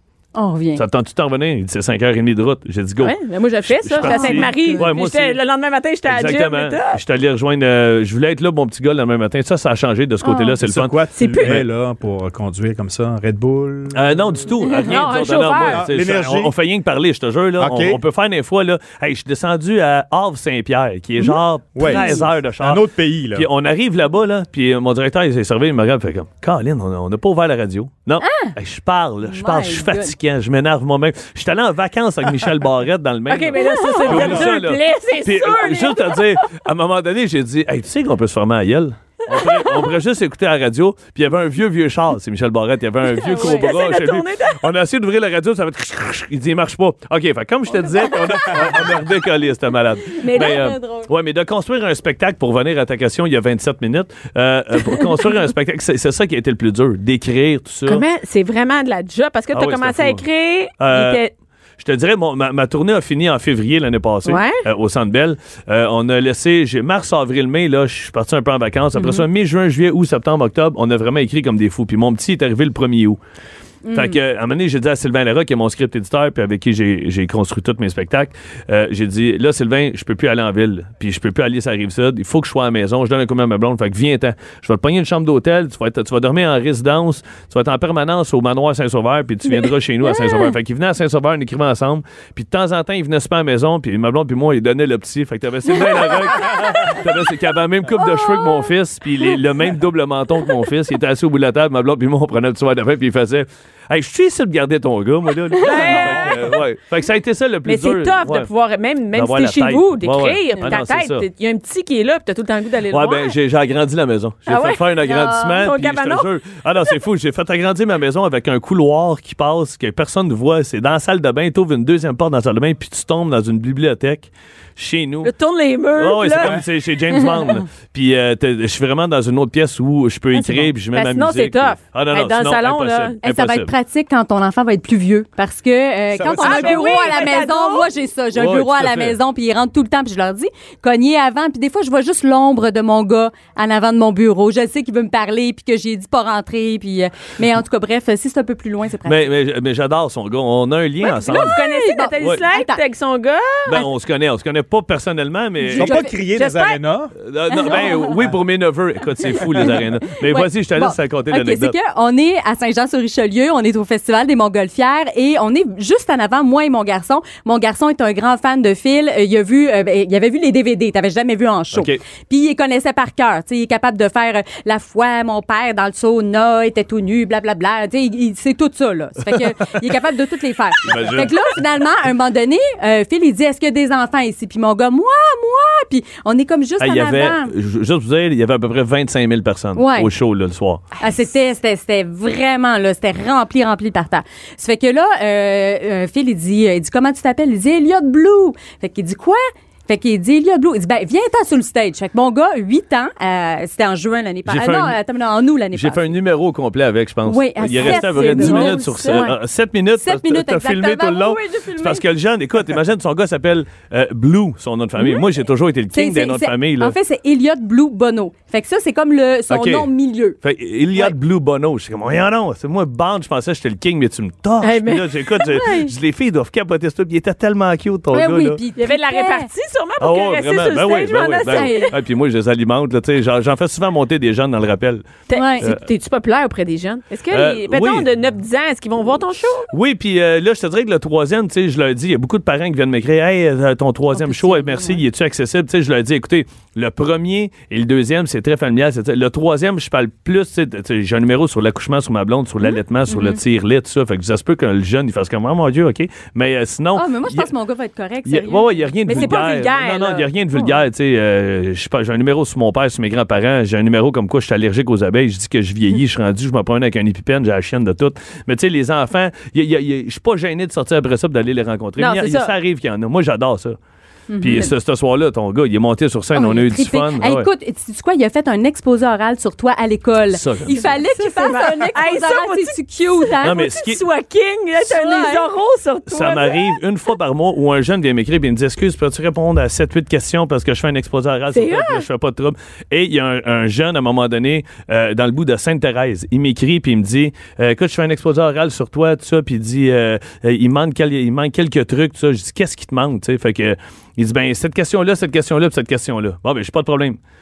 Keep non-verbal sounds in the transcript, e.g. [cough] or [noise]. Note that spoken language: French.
On revient. ça te tente-tu de t'en revenir Il dit C'est 5h30 de route. J'ai dit Go. ouais, mais moi, j'ai fait je ça. J'étais à parti. Sainte-Marie. puis Ouais, moi j'étais- aussi. Le lendemain matin, j'étais à la gym. Exactement. et tout. Je suis allé rejoindre. euh, je voulais être là, mon petit gars, le lendemain matin. Ça, ça a changé de ce Ah. côté-là. c'est le Sur fun. quoi tu plus- mets, là, pour conduire comme ça? Red Bull? Euh, non, du tout. Rien, Non, disons, un non, non, moi, chauffeur. c'est- L'énergie. on, on fait rien que parler, je te jure. Là, OK. on, on peut faire des fois. Là, hey, je suis descendu à Havre-Saint-Pierre, qui est genre Ouais. 13 heures de char. Un autre pays, là. Ah. Puis on arrive là-bas, là, puis euh, mon directeur, il s'est servi, il me regarde, fait comme, Colin, on a- on n'a pas ouvert la radio. Non. Ah! Hey, je parle, je parle, je suis God. fatiguant, je m'énerve moi-même. Je suis allé en vacances [laughs] avec Michel Barrette dans le même. OK, mais là, Ah, ça, c'est Puis on le oublie ça, deux là. plaies, c'est Puis, sûr. hein? euh, là. juste à dire, à un moment donné, j'ai dit, hey, tu sais qu'on peut se former à gueule? On pourrait, on pourrait juste écouter à la radio. Puis il y avait un vieux, vieux char. C'est Michel Barrette. Il y avait [laughs] un vieux Ouais. Essaie cobra. de je sais tourner plus. On a essayé d'ouvrir la radio. Ça fait. Il dit, il marche pas. OK, fait, comme je te disais, on a, on a redécollé, c'était malade. Mais là, Ben, c'est euh, drôle. Ouais, mais de construire un spectacle, pour venir à ta question, il y a 27 minutes, euh, euh, pour construire un spectacle, c'est c'est ça qui a été le plus dur. D'écrire, tout ça. Comment? C'est vraiment de la job. Parce que Ah t'as ouais, commencé c'était à fou. écrire. Euh, il était- Je te dirais, mon- ma, ma tournée a fini en février l'année passée Ouais. euh, au Centre Bell. Euh, on a laissé, j'ai mars, avril, mai, là, je suis parti un peu en vacances. Après ça, mai, juin, juillet, août, septembre, octobre, on a vraiment écrit comme des fous. Puis mon petit est arrivé le 1er août. Fait que, à un moment donné, j'ai dit à Sylvain Lara, qui est mon script éditeur, puis avec qui j'ai j'ai construit tous mes spectacles, euh, j'ai dit, là, Sylvain, je peux plus aller en ville, puis je peux plus aller sur la Rive-Sud, il faut que je sois à la maison, je donne un coup à ma blonde, fait que viens-t'en. Je vais te pogner une chambre d'hôtel, tu, vas être- tu vas dormir en résidence, tu vas être en permanence au manoir Saint-Sauveur, puis tu viendras chez nous à Saint-Sauveur. Fait qu'il venait à Saint-Sauveur, on écrivait ensemble, puis de temps en temps, il venait super à la maison, puis ma blonde puis moi, il donnait le petit, fait que t'avais Sylvain Larocque, T'avais c'est qu'il avait la même coupe de cheveux que mon fils, puis les- le même double menton que mon fils. Il était assis au bout de la table, ma blonde, puis moi, on prenait un petit verre de vin, puis il faisait Hey, je suis ici de garder ton gars, moi, là. [laughs] fait, que, euh, ouais. Fait que ça a été ça le plus Mais dur. c'est tough Ouais. de pouvoir, même, même D'avoir si t'es la chez tête. vous, Ouais, ouais. d'écrire, Ah puis ta non, c'est ça. tête, il y a un petit qui est là, puis t'as tout le temps le goût d'aller Ouais, le voir. ben, j'ai j'ai agrandi la maison. J'ai Ah fait ouais? faire un Ton agrandissement. puis je cabanon? te jure. Ah non, c'est fou. J'ai fait agrandir ma maison avec un couloir qui passe, que personne ne voit. C'est dans la salle de bain. T'ouvres une deuxième porte dans la salle de bain, puis tu tombes dans une bibliothèque chez nous. Là, tourne les murs. Oh, ouais, là. c'est comme c'est chez James Bond. [laughs] là. puis euh, t'es- je suis vraiment dans une autre pièce où je Ah, peux écrire puis je mets Parce ma Ben, sinon, musique. c'est tough. Ah non, Ben, Hey, non, dans le sinon, salon, là, impossible. Hey, ça va être Impossible. pratique quand ton enfant va être plus vieux. Parce que euh, Ça quand va on a un être- Ah, bureau ben oui, à la ben maison, cadeau. moi j'ai ça. J'ai un Ouais, bureau tout à à la fait. maison, puis il rentre tout le temps, puis je leur dis, cognez avant. Puis des fois, je vois juste l'ombre de mon gars en avant de mon bureau. Je sais qu'il veut me parler, puis que j'ai dit pas rentrer. Puis, euh, mais en tout cas, bref, si c'est un peu plus loin, c'est pratique. Mais, mais, mais j'adore son gars. On a un lien ensemble. Là, vous connaissez Nathalie Ouais. Slate Attends. avec son gars? Ben, on se connaît. On se connaît pas personnellement, mais. Ils n'ont Je- pas crié dans les j'espère- arénas. Euh, non, ben, oui, pour mes neveux. Écoute, c'est fou, les arénas. Mais Ouais. vas-y, je te Bon. laisse raconter OK, l'anecdote. C'est qu'on est à Saint-Jean-sur-Richelieu, on est au Festival des Montgolfières et on est juste en avant, moi et mon garçon. Mon garçon est un grand fan de Phil. Euh, il, a vu, euh, ben, il avait vu les DVD, t'avais jamais vu en show. OK. Puis il les connaissait par cœur. Tu sais, Il est capable de faire euh, la fois, mon père dans le sauna était tout nu, blablabla. Tu sais, Il, il sait tout ça. Là. Ça Fait que, il est capable de toutes les [laughs] faire. Imagine. Fait que là, finalement, à un moment donné, euh, Phil, il dit, est-ce qu'il y a des enfants ici? Puis mon gars, moi, moi. Puis on est comme juste Hey, en Ah, il y avait, avant. ju- juste pour vous dire, il y avait à peu près 25 000 personnes Ouais. au show là, le soir. Ah, c'était, c'était, c'était vraiment, là, c'était rempli, rempli le parterre. Ça fait que là, euh, euh, Phil, il dit, euh, il dit, comment tu t'appelles? Il dit, Elliot Blue. Fait qu'il dit, quoi? Fait qu'il dit, Elia Blue, il dit, ben, viens-t'en sur le stage. Fait que mon gars, 8 ans, euh, c'était en juin l'année J'ai passée. fait Ah, non, un- attends, non, en août l'année J'ai passée. fait un numéro au complet avec, je pense. Oui, à Il est sept, resté à peu près c'est 10 drôle, minutes sur ça. ça. 7 minutes, Sept parce que minutes, t'as filmé tout exactement. le long. Oui, j'ai filmé. C'est parce que le jeune, écoute, imagine, son gars s'appelle euh, Blue, son nom de famille. Moi, j'ai toujours été le Mm-hmm. C'est- king des c'est- noms de c'est- famille. Là. En fait, c'est Elliot Blue Bono. Fait que ça, c'est comme le, son OK. nom milieu. Fait, il y a de Blue Bono. Je suis comme, voyons non, c'est moi, Band, je pensais que j'étais le king, mais tu me torches. Eh, mais- Puis là, j'écoute, je- je- les filles doivent capoter sur toi. Puis il était tellement cute, ton Ouais, gars. oui, là. puis il Il y avait de la tripait. répartie, sûrement, Ah pour ouais, caresser vraiment, sur le ben stage oui, ben oui, pendant ben oui. essaye. Ah, Puis moi, je les alimente, là, tu sais, j'en j'en fais souvent monter des jeunes dans le rappel. T'es- Ouais. t'es- T'es-tu populaire auprès des jeunes? Est-ce que Euh, les mettons, oui. de 9-10 ans, est-ce qu'ils vont voir ton show? Oui, puis euh, là, je te dirais que le troisième, tu sais, je leur dis, il y a beaucoup de parents qui viennent m'écrire, hey, euh, Ah, ton troisième show, eh, merci, il est-tu accessible? Tu sais, je leur dis, écoutez, le premier et le deuxième, c'est très familial. c'est- Le troisième, je parle plus, tu sais, tu sais, j'ai un numéro sur l'accouchement, sur ma blonde, Mm-hmm. sur l'allaitement, sur le tire-lit, tout ça. Fait que ça se peut que le jeune, il fasse comme, oh mon Dieu, OK. Mais euh, sinon. Ah, mais moi, je il y a- pense que mon gars va être correct. il n'y a, sérieux. ouais, ouais, il y a rien de Mais c'est vulgaire. pas vulgaire, Non, non, là. il n'y a rien de vulgaire. tu sais, euh, je sais pas, j'ai un numéro sur mon père, sur mes grands-parents. J'ai un numéro comme quoi je suis allergique aux abeilles. Je dis que je vieillis, je suis rendu, je me promène avec un épipène, j'ai la chienne de tout. Mais tu sais, les enfants, il y a- il y a- il y a- je suis pas gêné de sortir après ça et d'aller les rencontrer. Non, Mais il y a- c'est ça. Mhm. ça arrive qu'il y en a. Moi, j'adore ça. Puis ce, ce soir-là, ton gars, il est monté Ah, sur Oh, scène, on il a eu du trippé. fun. Hey, ouais. Écoute, tu sais quoi, il a fait un exposé oral sur toi à l'école. Ça, j'aime Il fallait qu'il fasse un Hey, exposé ça, oral. faut-tu- C'est-tu cute, hein? Non, mais Faut-tu- ce qui- Sois king, là, t'as Ouais. des oraux sur toi. Ça m'arrive une fois par mois où un jeune vient m'écrire et il me dit Excuse, peux-tu répondre à 7-8 questions parce que je fais un exposé oral sur toi, puis je fais pas de trouble. Et il y a un, un jeune, à un moment donné, euh, dans le bout de Sainte-Thérèse, il m'écrit puis il me dit Euh, Écoute, je fais un exposé oral sur toi, tout ça, puis il dit euh, euh, il, manque quel- il manque quelques trucs, tout ça. Je dis Qu'est-ce qui te manque tu sais? Fait que, Il dit Ben, cette question-là, cette question-là, puis cette question-là. Bon, ben, j'ai pas de problème.